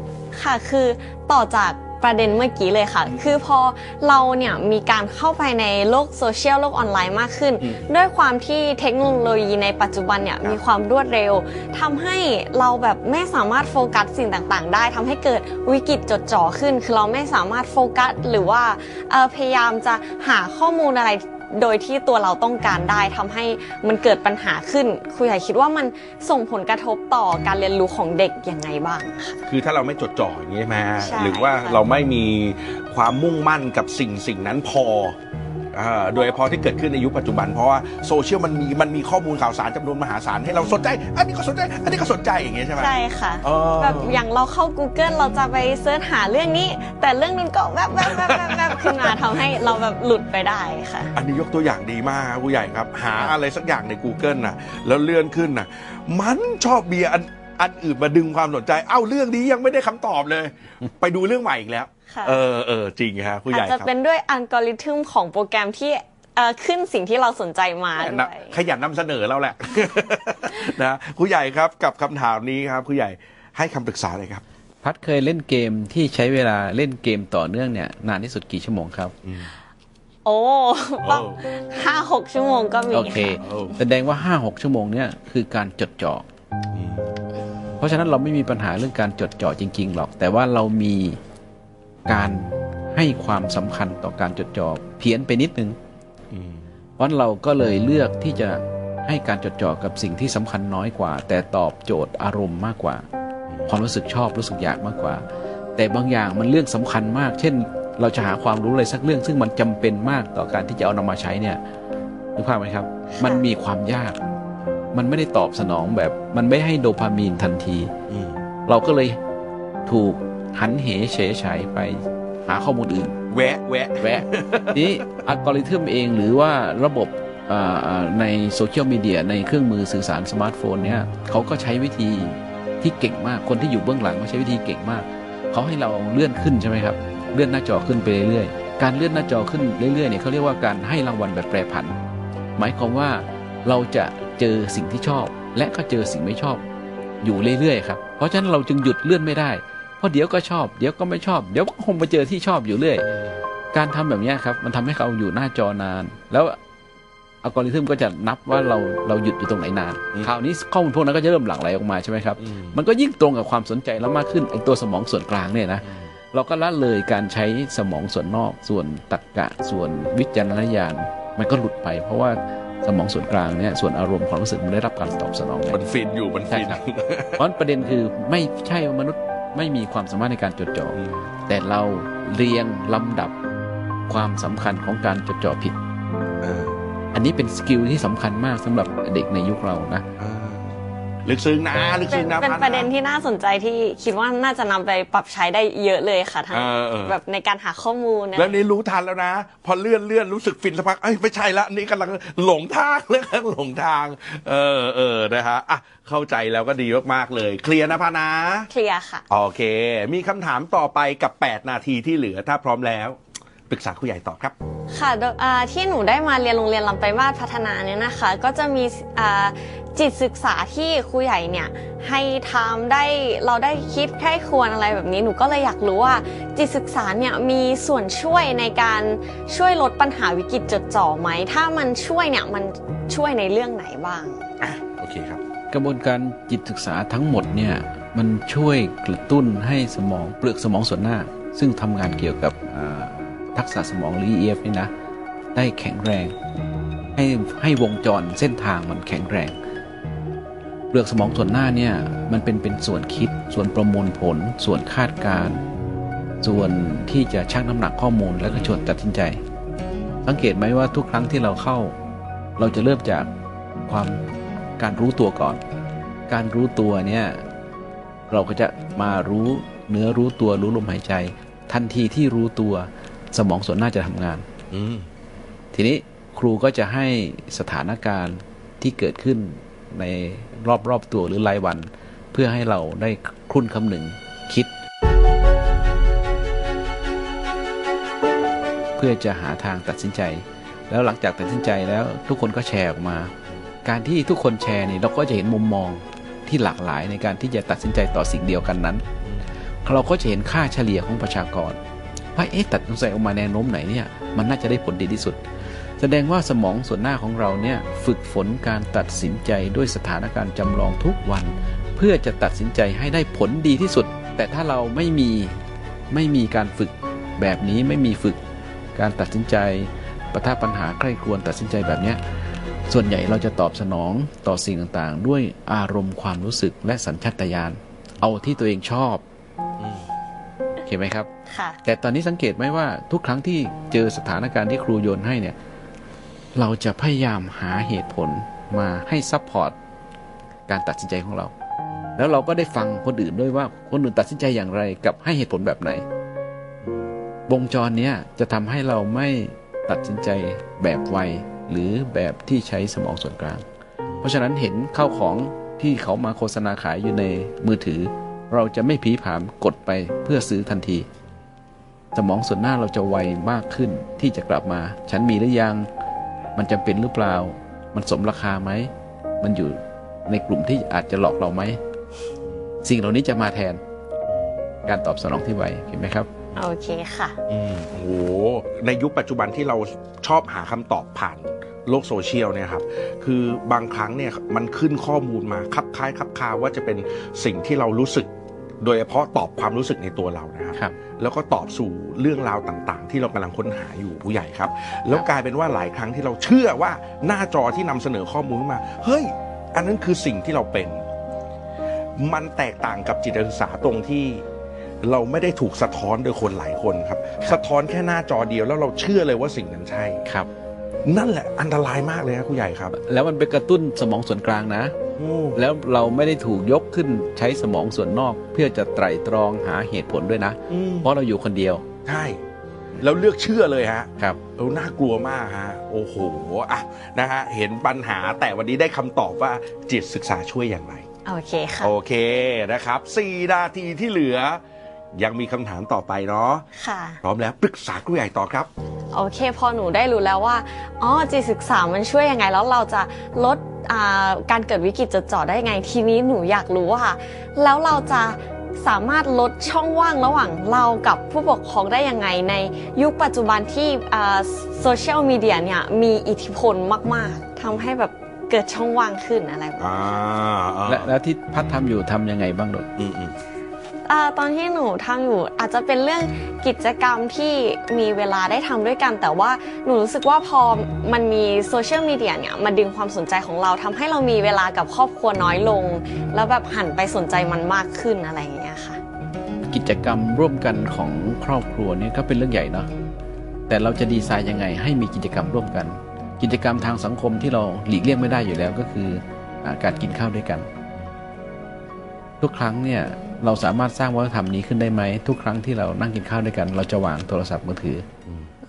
ค่ะคือต่อจากประเด็นเมื่อกี้เลยค่ะ คือพอเราเนี่ยมีการเข้าไปในโลกโซเชียลโลกออนไลน์มากขึ้น อืมด้วยความที่เทคโนโลยีในปัจจุบันเนี่ยครับมีความรวดเร็วทำให้เราแบบไม่สามารถโฟกัสสิ่งต่างๆ ได้ทำให้เกิดวิกฤตจดจ่อขึ้น คือเราไม่สามารถโฟกัสหรือว่าเอ่อพยายามจะหาข้อมูลอะไร โดยที่ตัวเราต้องการได้ทำให้มันเกิดปัญหาขึ้นครูใหญ่คิดว่ามันส่งผลกระทบต่อการเรียนรู้ของเด็กยังไงบ้างคะคือถ้าเราไม่จดจ่ออย่างนี้ใช่ไหมฮะใช่หรือว่าค่ะเราไม่มีความมุ่งมั่นกับสิ่งสิ่งนั้นพออ่า โดยเฉพาะที่เกิดขึ้นในยุคปัจจุบัน เพราะว่าโซเชียลมันมีมันมีข้อมูลข่าวสารจำนวนมหาศาลให้เราสนใจ อันนี้ก็สนใจ อันนี้ก็สนใจอย่างเงี้ยใช่ไหมใช่ค่ะอ๋อแบบอย่างเราเข้า Google เราจะไปเสิร์ชหาเรื่องนี้ แต่เรื่องนึงก็แวบแวบแวบแวบแวบขึ้นมาทำให้เราแบบหลุดไปได้ค่ะ อันนี้ยกตัวอย่างดีมากครับผู้ใหญ่ครับ หาอะไรสักอย่างใน Google น่ะแล้วเลื่อนขึ้นน่ะมันชอบมีอันอันอื่นมาดึงความสนใจ เอ้าเรื่องนี้ยังไม่ได้คำตอบเลย ไปดูเรื่องใหม่อีกแล้ว ค่ะเออเออจริงครับผู้ใหอาจญ่คจะรับเป็นด้วยอัลกอริทึมของโปรแกรมที่เอ่อขึ้นสิ่งที่เราสนใจมาด้นะวย ขยันนำเสนอแล้วแหละ นะครูใหญ่ครับกับคำถามนี้ครับครูใหญ่ให้คำปรึกษาเลยครับ พัดเคยเล่นเกมที่ใช้เวลาเล่นเกมต่อเนื่องเนี่ยนานที่สุดกี่ชั่วโมงครับ โอ้ประห้าหกชั่วโมงก็มีโอเค ค่ะ โอ้ แสดงว่า 5-6 ชั่วโมงเนี่ยคือการจดจ่ออเพราะฉะนั้นเราไม่มีปัญหาเรื่องการจดจ่อจริง ๆ หรอก แต่ว่าเรามี การให้ความสำคัญต่อการจดจ่อเพี้ยนไปนิดนึงเพราะฉะนั้นเราก็เลยเลือกที่จะให้การจดจ่อกับสิ่งที่สำคัญน้อยกว่า แต่ตอบโจทย์อารมณ์มากกว่า ความรู้สึกชอบรู้สึกอยากมากกว่า แต่บางอย่างมันเรื่องสำคัญมาก เช่น เราจะหาความรู้อะไรสักเรื่อง ซึ่งมันจำเป็นมากต่อการที่จะเอานำมาใช้เนี่ยนึกภาพไหมครับ มันมีความยากมันไม่ได้ตอบสนองแบบ มันไม่ให้โดพามีนทันที เราก็เลยถูก หันเหเฉยฉายไปหาข้อมูลอื่น แวะแวะแวะนี้อัลกอริทึมเองหรือว่าระบบอ่าอ่าในโซเชียลมีเดียในเครื่องมือสื่อสารสมาร์ทโฟนเนี่ยเขาก็ใช้วิธีที่เก่งมากคนที่อยู่เบื้องหลังก็ใช้วิธีเก่งมาก เขาให้เราเลื่อนขึ้นใช่ไหมครับ เลื่อนหน้าจอขึ้นไปเรื่อยๆ การเลื่อนหน้าจอขึ้นเรื่อยๆเนี่ยเขาเรียกว่าการให้รางวัลแบบแปรผัน หมายความว่าเราจะเจอสิ่งที่ชอบ และก็เจอสิ่งไม่ชอบ อยู่เรื่อยๆครับ เพราะฉะนั้นเราจึงหยุดเลื่อนไม่ได้ เพราะเดี๋ยวก็ชอบ เดี๋ยวก็ไม่ชอบ เดี๋ยวก็คงไปเจอที่ชอบอยู่เรื่อย การทำแบบเนี้ยครับ มันทำให้เราอยู่หน้าจอนาน แล้วอัลกอริทึมก็จะนับว่าเราเราหยุดอยู่ตรงไหนนานอืมคราวนี้ข้อมูลพวกนั้นก็จะเริ่มหลั่งไหลออกมาใช่ไหมครับ มันก็ยิ่งตรงกับความสนใจเรามากขึ้นไอตัวสมองส่วนกลางเนี่ยนะ เราก็ละเลยการใช้สมองส่วนนอก ส่วนตรรกะ ส่วนวิจารณญาณ มันก็หลุดไป เพราะว่าสมองส่วนกลางเนี่ยส่วนอารมณ์ความรู้สึกมันได้รับการตอบสนองแล้วมันฟินอยู่มันฟินใช่ครับเพราะฉะนั้นประเด็นคือไม่ใช่ว่ามนุษย์ ไม่มีความสามารถในการจดจ่อแต่เราเรียงลำดับความสำคัญของการจดจ่อผิดอันนี้เป็นสกิลที่สำคัญมากสำหรับเด็กในยุคเรานะ ลึกซึ้งนะลึกเป็ซึ้นงนะเป็นพัดประเด็นที่น่าสนใจที่คิดว่าน่าจะนำไปปรับใช้ได้เยอะเลยค่ะทั้งเออเออ แบบในการหาข้อมูลนะแล้วนี่รู้ทันแล้วนะ พอเลื่อนเลื่อนรู้สึกฟินสักพักเอ้ยไม่ใช่ละนี่กำลังหลงทางแล้วกำลังหลงทาง เออเออนะฮะอะเข้าใจแล้วก็ดีมากๆเลย เคลียร์นะพานะ เคลียร์ค่ะ โอเค มีคำถามต่อไปกับ 8 นาทีที่เหลือถ้าพร้อมแล้ว ปรึกษาครูใหญ่ต่อครับ ค่ะโดยอ่าที่หนูได้มาเรียนโรงเรียนลำไปลายมาศพัฒนาเนี่ยนะคะ ก็จะมีอ่า จิตศึกษาที่ครูใหญ่เนี่ยให้ทำได้เราได้คิดใคร่ควรอะไรแบบนี้หนูก็เลยอยากรู้ว่า จิตศึกษาเนี่ยมีส่วนช่วยในการช่วยลดปัญหาวิกฤตจดจ่อไหม ถ้ามันช่วยเนี่ยมันช่วยในเรื่องไหนบ้างอะโอเคครับ กระบวนการจิตศึกษาทั้งหมดเนี่ยมันช่วยกระตุ้นให้สมองเปลือกสมองส่วนหน้า ซึ่งทำงานเกี่ยวกับอ่าทักษะสมองหรือ EF นี่นะได้แข็งแรง ให้ให้วงจรเส้นทางมันแข็งแรง เปลือกสมองส่วนหน้าเนี่ยมันเป็นเป็นส่วนคิด ส่วนประมวลผล ส่วนคาดการณ์ส่วนที่จะชั่งน้ำหนักข้อมูลแล้วก็ชวนตัดสินใจ สังเกตไหมว่าทุกครั้งที่เราเข้า เราจะเริ่มจากความการรู้ตัวก่อน การรู้ตัวเนี่ยเราก็จะมารู้เนื้อรู้ตัวรู้ลมหายใจ ทันทีที่รู้ตัวสมองส่วนหน้าจะทำงาน อืมทีนี้ครูก็จะให้สถานการณ์ที่เกิดขึ้น ในรอบๆตัวหรือรายวัน เพื่อให้เราได้ครุ่นคำหนึ่งคิด เพื่อจะหาทางตัดสินใจ แล้วหลังจากตัดสินใจแล้วทุกคนก็แชร์ออกมา การที่ทุกคนแชร์นี่เราก็จะเห็นมุมมองที่หลากหลายในการที่จะตัดสินใจต่อสิ่งเดียวกันนั้น เราก็จะเห็นค่าเฉลี่ยของประชากรว่าเอ๊ะตัดสินใจออกมาแนวโน้มไหนเนี่ยมันน่าจะได้ผลดีที่สุด แสดงว่าสมองส่วนหน้าของเราเนี่ยฝึกฝนการตัดสินใจด้วยสถานการณ์จำลองทุกวัน เพื่อจะตัดสินใจให้ได้ผลดีที่สุด แต่ถ้าเราไม่มีไม่มีการฝึกแบบนี้ไม่มีฝึกการตัดสินใจประท่าปัญหาใกล้ควรตัดสินใจแบบเนี้ยส่วนใหญ่เราจะตอบสนองต่อสิ่งต่างๆ ด้วยอารมณ์ความรู้สึกและสัญชาตญาณเอาที่ตัวเองชอบเห็นไหมครับค่ะแต่ตอนนี้สังเกตไหมว่าทุกครั้งที่เจอสถานการณ์ที่ครูโยนให้เนี่ย เราจะพยายามหาเหตุผลมาให้ซัพพอร์ตการตัดสินใจของเรา แล้วเราก็ได้ฟังคนอื่นด้วยว่าคนอื่นตัดสินใจอย่างไรกับให้เหตุผลแบบไหน วงจรเนี้ยจะทำให้เราไม่ตัดสินใจแบบไวหรือแบบที่ใช้สมองส่วนกลาง เพราะฉะนั้นเห็นข้าวของที่เขามาโฆษณาขายอยู่ในมือถือ เราจะไม่ผีผามกดไปเพื่อซื้อทันที สมองส่วนหน้าเราจะไวมากขึ้นที่จะกลับมา ฉันมีหรือยัง มันจำเป็นหรือเปล่า มันสมราคาไหม มันอยู่ในกลุ่มที่อาจจะหลอกเราไหม สิ่งเหล่านี้จะมาแทน การตอบสนองที่ไวเห็นไหมครับ โอเคค่ะ อืมโอ้โหในยุคปัจจุบันที่เราชอบหาคำตอบผ่านโลกโซเชียลเนี่ยครับ คือบางครั้งเนี่ยมันขึ้นข้อมูลมาคับคล้ายคับคาว่าจะเป็นสิ่งที่เรารู้สึก โดยเฉพาะตอบความรู้สึกในตัวเรานะครับครับ แล้วก็ตอบสู่เรื่องราวต่างๆ ที่เรากำลังค้นหาอยู่ผู้ใหญ่ครับ แล้วกลายเป็นว่าหลายครั้งที่เราเชื่อว่าหน้าจอที่นำเสนอข้อมูลขึ้นมา เฮ้ย อันนั้นคือสิ่งที่เราเป็น มันแตกต่างกับจิตศึกษาตรงที่เราไม่ได้ถูกสะท้อนโดยคนหลายคนครับ สะท้อนแค่หน้าจอเดียวแล้วเราเชื่อเลยว่าสิ่งนั้นใช่ครับ นั่นแหละอันตรายมากเลยนะผู้ใหญ่ครับ แล้วมันไปกระตุ้นสมองส่วนกลางนะโอ้ แล้วเราไม่ได้ถูกยกขึ้นใช้สมองส่วนนอก เพื่อจะไตร่ตรองหาเหตุผลด้วยนะอืมเพราะเราอยู่คนเดียว ใช่แล้วเลือกเชื่อเลยฮะครับเออน่ากลัวมากฮะ โอ้โหอะนะฮะเห็นปัญหาแต่วันนี้ได้คำตอบว่าจิตศึกษาช่วยอย่างไร โอเคค่ะ โอเคนะครับสี่นาทีที่เหลือ ยังมีคำถามต่อไปเนาะค่ะ พร้อมแล้วปรึกษาครูใหญ่ต่อครับ โอเค พอหนูได้รู้แล้วว่าอ๋อจิตศึกษามันช่วยยังไง แล้วเราจะลดอ่าการเกิดวิกฤตจดจ่อได้ยังไง ทีนี้หนูอยากรู้ว่าแล้วเราจะสามารถลดช่องว่างระหว่างเรากับผู้ปกครองได้ยังไง ในยุคปัจจุบันที่โซเชียลมีเดียเนี่ยมีอิทธิพลมาก ๆทำให้แบบเกิดช่องว่างขึ้นอะไรแบบนี้อ่าอ่าและแล้วที่พัดทำอยู่ทำยังไงบ้างลูกอืม อตอนที่หนูทำอยู่อาจจะเป็นเรื่องกิจกรรมที่มีเวลาได้ทำด้วยกัน แต่ว่าหนูรู้สึกว่าพอมันมีโซเชียลมีเดียเนี่ยมาดึงความสนใจของเราทำให้เรามีเวลากับครอบครัวน้อยลง แล้วแบบหันไปสนใจมันมากขึ้นอะไรอย่างเงี้ยค่ะ กิจกรรมร่วมกันของครอบครัวเนี่ยก็เป็นเรื่องใหญ่เนาะแต่เราจะดีไซน์ยังไงให้มีกิจกรรมร่วมกัน กิจกรรมทางสังคมที่เราหลีกเลี่ยงไม่ได้อยู่แล้วก็คืออาการกินข้าวด้วยกัน ทุกครั้งเนี่ย เราสามารถสร้างวัฒนธรรมนี้ขึ้นได้ไหม ทุกครั้งที่เรานั่งกินข้าวด้วยกัน เราจะวางโทรศัพท์มือถือ